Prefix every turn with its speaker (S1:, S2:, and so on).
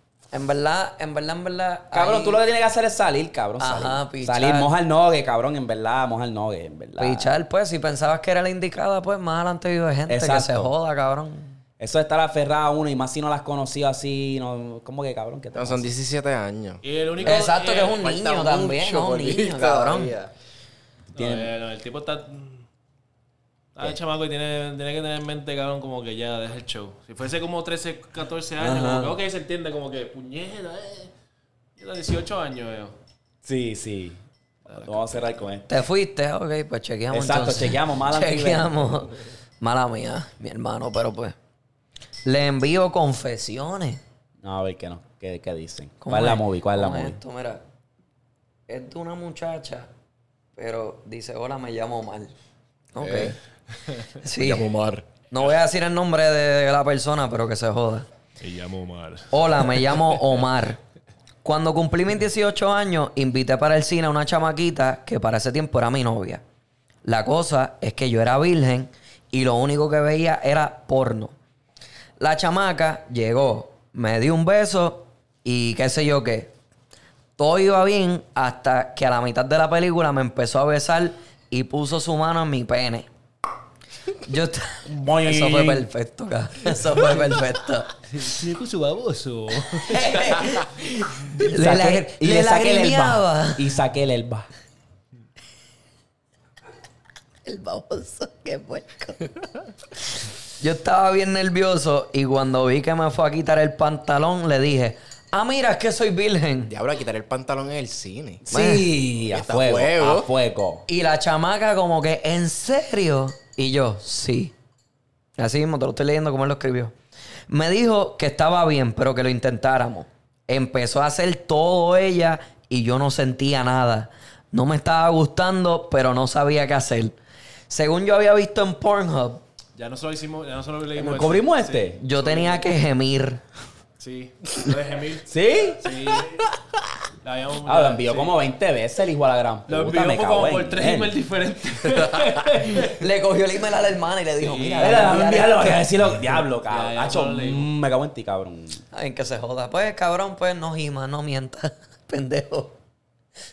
S1: En verdad, en verdad, en verdad.
S2: Cabrón,
S1: ahí-
S2: tú lo que tienes que hacer es salir, cabrón.
S1: Ajá,
S2: salir.
S1: pichar.
S2: Salir, moja el nogue, cabrón, en verdad, moja el nogue, en verdad.
S1: Pichar, pues, si pensabas que era la indicada, pues más adelante vive gente que se
S2: Exacto.
S1: joda, cabrón.
S2: Eso de estar aferrado a uno y más si no las conocido así, no, ¿cómo que cabrón? ¿Qué te
S3: No,
S2: pasa?
S3: son 17 años.
S4: Y el único.
S1: Exacto,
S4: y
S1: que es
S4: el-
S1: un
S3: Falta
S1: niño también,
S3: mucho
S1: ¿no? un
S3: por ir
S1: niño, cabrón.
S3: todavía.
S2: Tiene-
S4: No, eh, no, el tipo está. Ah, el chamaco y tiene, tiene que tener en mente, cabrón, como que ya deja el show. Si fuese como 13, 14 años, como que, ok, se entiende, como que puñeta, eh. Era 18 años, veo.
S2: Sí, sí. Vamos a cerrar con esto.
S1: Te fuiste, ok, pues chequeamos
S2: Exacto,
S1: entonces.
S2: chequeamos, mala mía.
S1: Chequeamos. Mala mía, mi hermano, pero pues. Le envío confesiones.
S2: No, a ver qué no, qué, qué dicen.
S1: ¿Cómo
S2: ¿Cuál es la
S1: es?
S2: movie? ¿Cuál es la
S1: ¿Cómo
S2: movie?
S1: Esto, mira. Es de una muchacha, pero dice, hola, me llamo mal. Ok.
S2: Eh.
S1: Sí.
S3: Omar.
S1: No voy a decir el nombre de la persona, pero que se joda.
S4: Te llamo Omar.
S1: Hola, me llamo Omar. Cuando cumplí mis 18 años, invité para el cine a una chamaquita que para ese tiempo era mi novia. La cosa es que yo era virgen y lo único que veía era porno. La chamaca llegó, me dio un beso y qué sé yo qué. Todo iba bien hasta que a la mitad de la película me empezó a besar y puso su mano en mi pene. Yo est-
S2: Boing.
S1: Eso fue perfecto, cabrón. Eso fue perfecto.
S4: Chico su baboso.
S1: Le
S2: Saqué-
S1: lagri-
S2: y le saqué el
S1: lagrimeaba.
S2: elba. Y saqué el elba.
S1: El baboso, qué puerco. Yo estaba bien nervioso y cuando vi que me fue a quitar el pantalón, le dije, ah, mira, es que soy virgen.
S3: Diablo, a quitar el pantalón en el cine.
S2: Sí, a
S3: está
S2: fuego,
S3: fuego.
S2: a fuego.
S1: Y la chamaca como que, ¿en serio? Y yo, sí. Así mismo, te lo estoy leyendo como él lo escribió. Me dijo que estaba bien, pero que lo intentáramos. Empezó a hacer todo ella y yo no sentía nada. No me estaba gustando, pero no sabía qué hacer. Según yo había visto en Pornhub,
S4: Ya no solo hicimos, ya no solo leímos.
S2: ¿Cubrimos este?
S1: yo tenía que gemir.
S4: Sí. sí. Lo de gemir.
S2: ¿Sí?
S4: Sí. La habíamos.
S2: Ah, lo envió
S4: sí.
S2: como 20 veces el hijo a la gran puta.
S4: Lo envió
S2: me cago
S4: como
S2: en
S4: por tres
S2: él.
S4: emails diferentes.
S1: Le cogió el email a la hermana y le dijo, mira,
S2: Mira,
S1: dale,
S2: dame
S1: dale,
S2: enviarlo, voy
S1: dale".
S2: a decirlo. Diablo,
S4: Ya,
S2: cabrón.
S4: ya,
S2: Hacho,
S4: no lo leímos.
S2: mm, me cago en ti, cabrón.
S1: Ay, que se joda. Pues, cabrón, pues, no gima, no mienta, pendejo.